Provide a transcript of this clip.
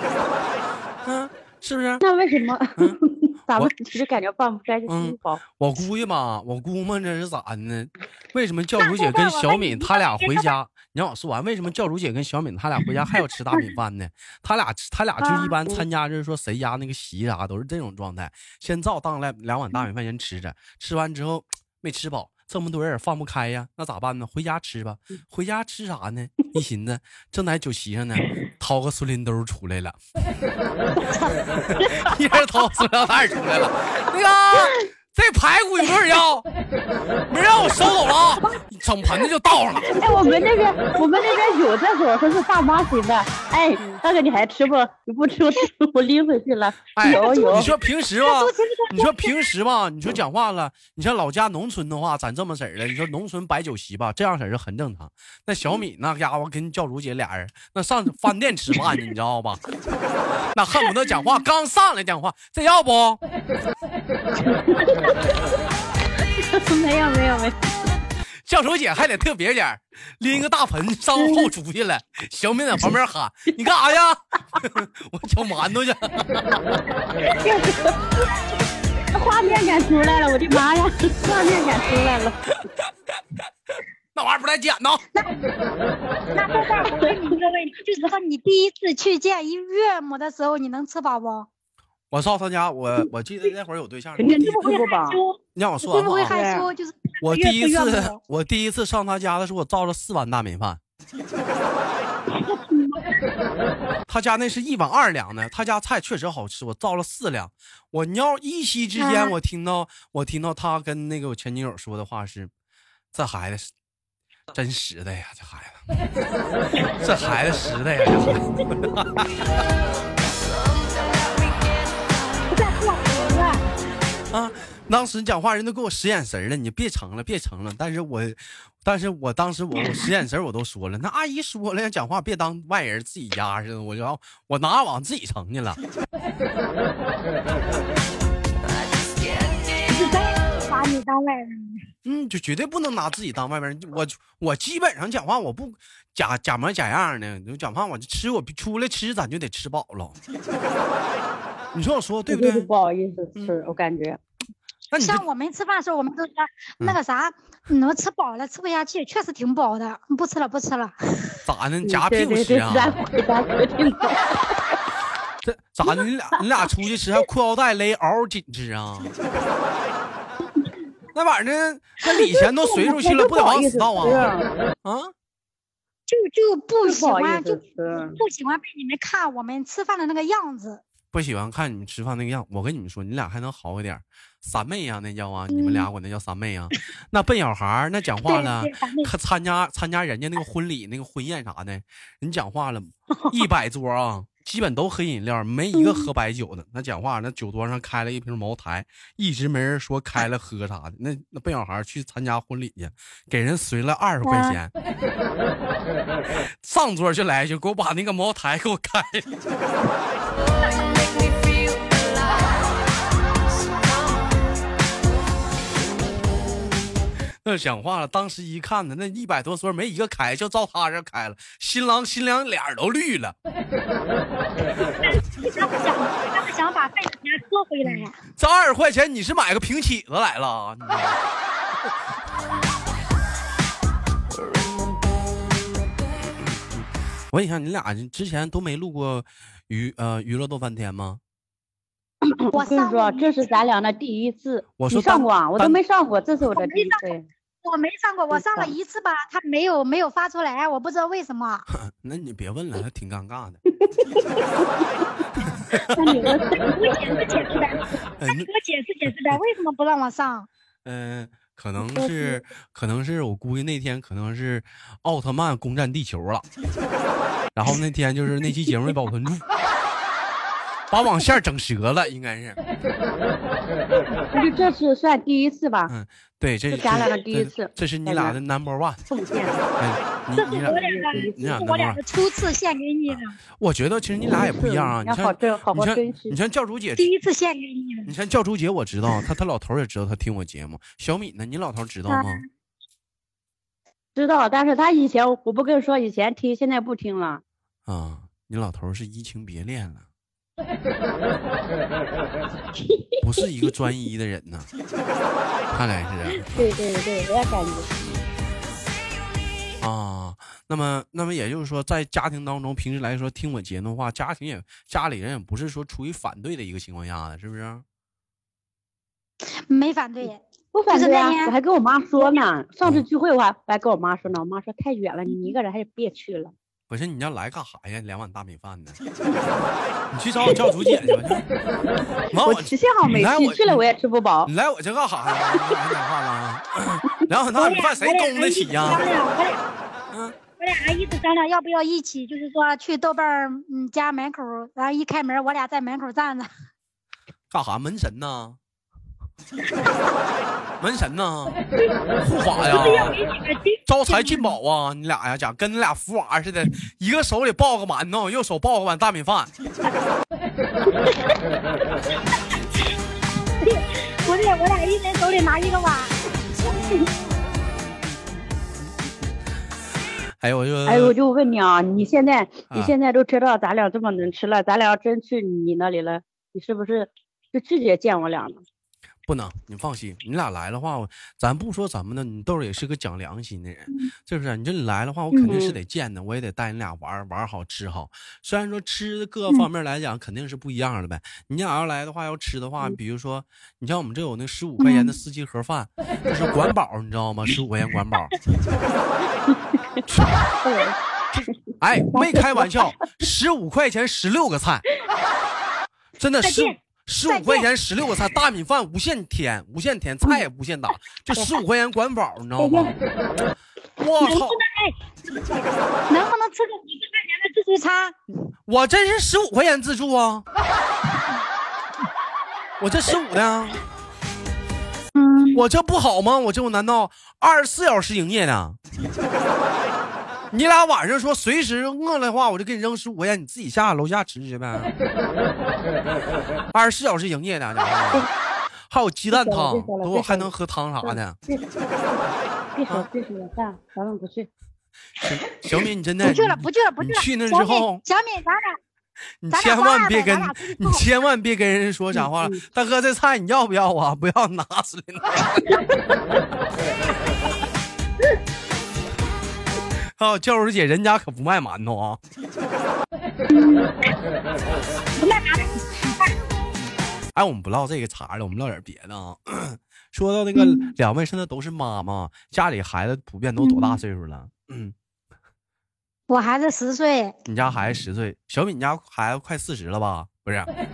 嗯，是不是？那为什么嗯咱我们只是感觉放不开就吃嗯不饱？我估计吧，我估摸着是咋的呢？为什么教主姐跟小敏她俩回家？你让我说完，为什么教主姐跟小敏她俩回家还要吃大米饭呢？她俩吃，她俩就一般参加，就是说谁家那个席啥都是这种状态，先造当来两碗大米饭先吃着，吃完之后没吃饱，这么多人也放不开呀，那咋办呢？回家吃吧，回家吃啥呢？一寻思，正在酒席上呢，掏个塑料兜出来了。 一人掏塑料袋出来了。哎那个，这排骨有多少要？没让我收走了啊，整盆子就倒上了。哎，我们那边我们那边有这种，说是大妈型的。哎，大哥你还吃不？你不吃我我拎回去了。哎有，有你，说平时吧那都行了，你说平时吧，你说讲话了，你像老家农村的话，咱这么式儿的，你说农村摆酒席吧，这样式儿是很正常。那小米那家伙跟教主姐俩人，那上饭店吃饭去，你知道吧？ 那恨不得讲话刚上来讲话，这要不？ 没有没有没有，教主姐还得特别点儿，拎个大盆上后厨去了。小敏在旁边喊：“你干啥呀？” 我挑馒头去。画面感出来了，我的妈呀，画面感出来了。那玩意儿不带捡呢。那豆瓣，我问你一个问题，就是说你第一次去见一岳母的时候，你能吃饱不？我上他家，我我记得那会儿有对象。肯定你吃不饱，让我说会完不会话啊。害羞？就是我越第一吃越次猛，我第一次上他家的时候，我造了四碗大米饭。他家那是一碗二两的，他家菜确实好吃，我造了四两。我尿一夕之间，我听到我听到他跟那个我前女友说的话是：这孩子是真实的呀，这孩子，这孩子实在呀，这孩子。啊，当时讲话人都给我使眼神儿了，你别成了，别成了。但是我，但是我当时我我使眼神儿我都说了，那阿姨说了，讲话别当外人，自己家似的。我就要我哪往自己成去了？把你当外人，嗯，就绝对不能拿自己当外边人。我我基本上讲话我不假假模假样的，就讲话我就吃我出来吃咱就得吃饱了。你说我说对不对？就是不好意思吃，我感觉。那你就像我们吃饭的时候，我们都说那个啥，嗯你们吃饱了，吃不下去，确实挺饱的，不吃了，不吃了。咋的？你夹屁股对吃对对啊？咱回答可挺好。这咋的？你俩你俩出去吃还裤腰带勒嗷紧致啊？那玩意儿呢，那礼钱都随出去了，不得往死倒啊？啊，就就不喜不好意欢，思就吃，不喜欢被你们看我们吃饭的那个样子。不喜欢看你们吃饭那个样。我跟你们说，你俩还能好一点儿，三妹呀、那叫啊，你们俩管那叫三妹啊。那笨小孩儿，那讲话了对 对三妹，他参加参加人家那个婚礼、那个婚宴啥的，人讲话了，一百桌啊，基本都喝饮料，没一个喝白酒的。那讲话，那酒桌上开了一瓶茅台，一直没人说开了喝啥的。那那笨小孩儿去参加婚礼去，给人随了二十块钱，上桌就来一句，给我把那个茅台给我开了。 那讲话了，当时一看呢，那一百多桌没一个开，就照他这开了，新郎新娘脸儿都绿了。他们想，他们想把饭钱喝回来呀。这二十块钱你是买个平起子来了啊？你我问一下，你俩之前都没录过娱呃娱乐逗翻天吗？我我跟你上过说，这是咱俩的第一次。我说你上单过啊？我都单没上过，这是我的第一我次。我没上过，我上了一次吧，他没有没有发出来，我不知道为什么。那你别问了，还挺尴尬的。那你们给我解释解释呗，哎那你给我解释解释呗，为什么不让我上？嗯、可能 是可能是我估计那天可能是奥特曼攻占地球了，然后那天就是那期节目没保存住， 把网线整折了，应该是。就这是算第一次吧，嗯，对，这就是咱俩这的第一这次这是你咱俩俩的 number one。奉献。哎，你这是你我俩，俩的，你俩 number 这是啊我俩 one 的初次献给你的，我觉得其实你俩也不一样啊。是你嗯要好像珍好你好像珍惜你像教主姐，第一次献给你的。你像教主姐，我知道她，她老头儿也知道她听我节目。小米呢？你老头儿知道吗？知道，但是他以前我不跟你说，以前听，现在不听了。啊，你老头儿是移情别恋了，不是一个专一的人呐。看来是对对对，我也感觉啊啊。那么，那么也就是说，在家庭当中，平时来说听我节目的话，家庭也家里人也不是说出于反对的一个情况下的，是啊不是？没反对，不反就是对那啊天，我还跟我妈说呢。上次聚会我还我还跟我妈说呢，我妈说太远了，你一个人还是别去了。不是你要来干啥呀？两碗大米饭呢？你去找我教主姐去吧。去完我我去幸好没哦来去我，去了我也吃不饱。你来我这干啥呀？你俩讲话了，两碗大米饭谁供得起呀、我俩我俩啊我俩还一直商量要不要一起，就是说去豆瓣儿嗯家门口，然后一开门，我俩在门口站着。 干啥门神呢？门神呢？护法呀？招财进宝啊！你俩呀，讲跟你俩福娃似的，一个手里抱个馒头，右手抱个碗大米饭。不是，我俩一人手里拿一个碗。哦哎呦我就，哎，我就问你啊，你现在你啊现在都知道咱俩这么能吃了，咱俩要真去你那里了，你是不是就拒绝见我俩了？不能，你放心，你俩来的话，我咱不说咱们的，你豆儿也是个讲良心的人，是不是？你这你来的话，我肯定是得见的，我也得带你俩玩儿玩儿好吃好。虽然说吃的各方面来讲肯定是不一样的呗，你俩要来的话，要吃的话，比如说，你像我们这有那十五块钱的司机盒饭，就是管饱，你知道吗？十五块钱管饱，对，哎，没开玩笑，十五块钱十六个菜，真的再十见嗯十五块钱十六个菜，大米饭无限添，无限添，菜也无限打，就十五块钱管饱，你知道吗？我能不操能！哎， 能不能吃个一块钱的自助餐？我这是十五块钱自助啊，我这十五呢，嗯，我这不好吗？我这我难道二十四小时营业呢？你俩晚上说随时饿了的话，我就给你扔十五块钱，你自己下楼下吃去呗。二十四小时营业呢，这玩意儿还有鸡蛋汤，别说了别说了等我还能喝汤啥的。别说别说了，算了，咱们不去。小米，你真的不去了，不去了，不去哎你了。去那小之米后小米，咱俩你咱俩千花万二别百咱跟俩自己你凑千万别跟人嗯说啥话了，大哥，这菜你要不要啊？不要拿出来 还有哦教主姐，人家可不卖馒头 啊！不卖啥的。哎，我们不唠这个茬了，我们唠点别的啊。 说到那个，嗯两位现在都是妈妈，家里孩子普遍都多大岁数了？嗯，我孩子十岁，你家孩子十岁，小敏家孩子快四十了吧？不是，